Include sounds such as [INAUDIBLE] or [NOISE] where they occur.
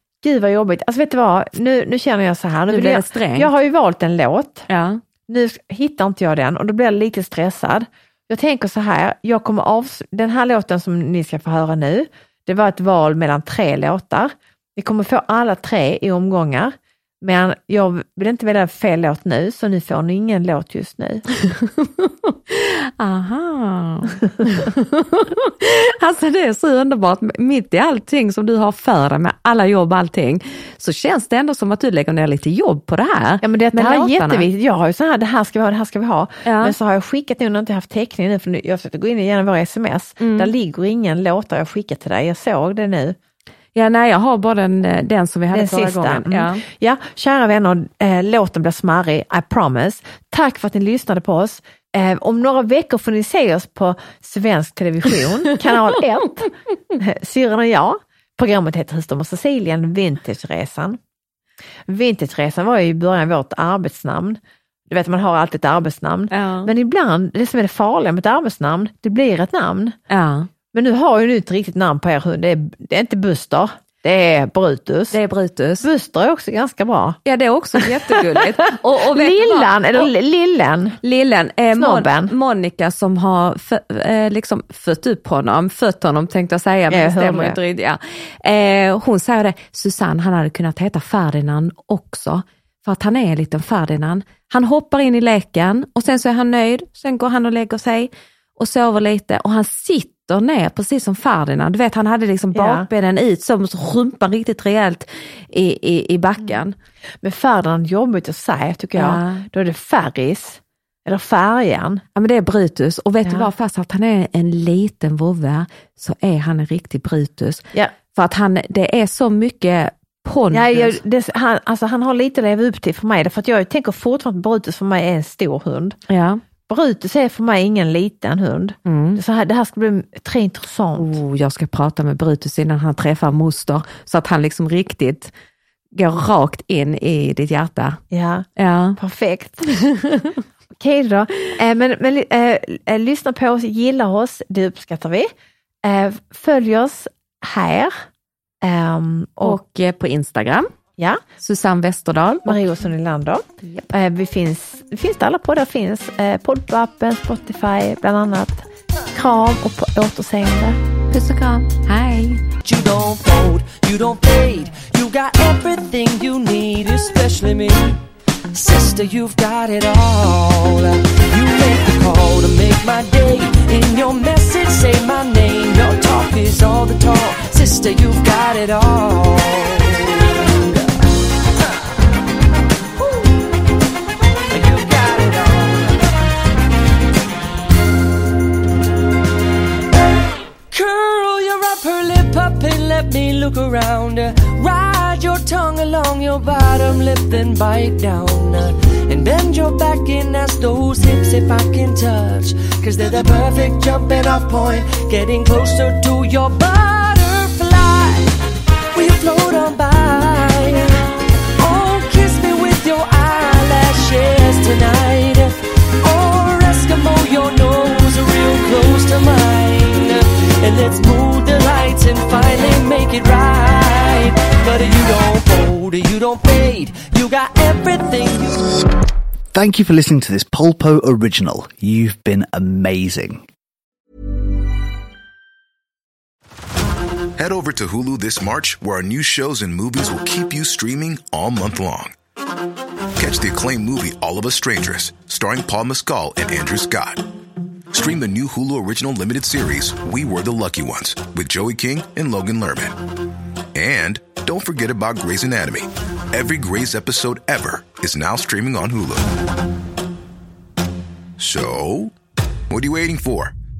Gud vad jobbigt. Alltså vet du vad, nu, nu känner jag så här. Nu vill blir det jag, strängt. jag har ju valt en låt. Ja. nu hittar inte jag den och då blir jag lite stressad. Jag tänker så här, jag kommer av, den här låten som ni ska få höra nu, det var ett val mellan tre låtar. Ni kommer få alla tre i omgångar, men jag vill inte välja fel låt nu, så nu får ni ingen låt just nu. [LAUGHS] Aha. [LAUGHS] alltså det är så underbart, mitt i allting som du har för dig med alla jobb och allting, så känns det ändå som att du lägger ner lite jobb på det här. Ja men det här är jätteviktigt. Jag har ju så här, det här ska vi ha, det här ska vi ha. Ja. Men så har jag skickat nu när jag inte haft täckning nu, för nu, jag försökte gå in igenom våra sms. Mm. Där ligger ingen låtar jag skickat till dig, jag såg det nu. Ja, nej, jag har bara den, eh, den som vi hade Den förra sista. gången. Mm. Ja. Ja, kära vänner, eh, låten blir smarrig, I promise. Tack för att ni lyssnade på oss. Eh, om några veckor får ni se oss på svensk television, [LAUGHS] kanal 1, syrran och jag. Programmet heter Husdom och Sicilien, Vintageresan. Vintageresan var ju i början vårt arbetsnamn. Du vet, man har alltid ett arbetsnamn. Ja. Men ibland, det som är det farliga med ett arbetsnamn, det blir ett namn. ja, Men nu har ju ni ett riktigt namn på er hund. Det är, det är inte Buster, det är Brutus. det är Brutus. Buster är också ganska bra. Ja, det är också jättegulligt. [LAUGHS] Och, och? Lillan, eller Och- li- Lillen. Lillen, eh, Mon-. Monica som har fö- eh, liksom fött upp honom, fött honom tänkte jag säga, men Ja, jag det stämmer inte riktigt. Ja. Eh, hon säger det, Susanne han hade kunnat heta Ferdinand också, för att han är en liten Ferdinand. Han hoppar in i leken och sen så är han nöjd, sen går han och lägger sig och sover lite och han sitter ner precis som Ferdinand. Du vet han hade liksom bakbenen ut, som rumpan riktigt rejält i, i, i backen. Men Ferdinand jobbigt att säga tycker jag. Ja. Då är det Ferris, eller Färjan. Ja men det är Brutus och vet du Ja. vad, fast att han är en liten vovve så är han en riktig Brutus. Ja. För att han, det är så mycket pondus. Ja, jag, det, han, alltså, han har lite att leva upp till för mig, därför att jag tänker fortfarande att Brutus för mig är en stor hund. Ja. Brutus är för mig ingen liten hund. Mm. Så här, det här ska bli tre intressant. Oh, jag ska prata med Brutus innan han träffar moster så att han liksom riktigt går rakt in i ditt hjärta. Ja, Ja, perfekt. [LAUGHS] Okej då. Eh, men men eh, eh, lyssna på oss, gilla oss, det uppskattar vi. Eh, följ oss här. Ehm, och, och eh, på Instagram, ja, Susanne Westerdahl. Marie Olsson Nylander. Eh, vi finns, det finns där alla poddar finns. Eh, Poddappen, Spotify bland annat. Kram och på återseende. Puss och kram, hej! You don't fold, you don't fade. You got everything you need, especially me. Sister, you've got it all. You make the call to make my day. In your message, say my name. Your talk is all the talk. Sister, you've got it all. Around. Ride your tongue along your bottom lip, then bite down. And bend your back and ask those hips if I can touch. Cause they're the perfect jumping off point, getting closer to your butterfly. We float on by. Oh, kiss me with your eyelashes tonight. Or Eskimo your nose real close to mine. And let's move and finally make it right. But you don't fold, you don't fade. You got everything you Thank you for listening to this Polpo original. You've been amazing. Head over to Hulu this March, where our new shows and movies will keep you streaming all month long. Catch the acclaimed movie All of Us Strangers, starring Paul Mescal and Andrew Scott. Stream the new Hulu original limited series We Were the Lucky Ones with Joey King and Logan Lerman. And don't forget about Grey's Anatomy. Every Grey's episode ever is now streaming on Hulu. So, what are you waiting for?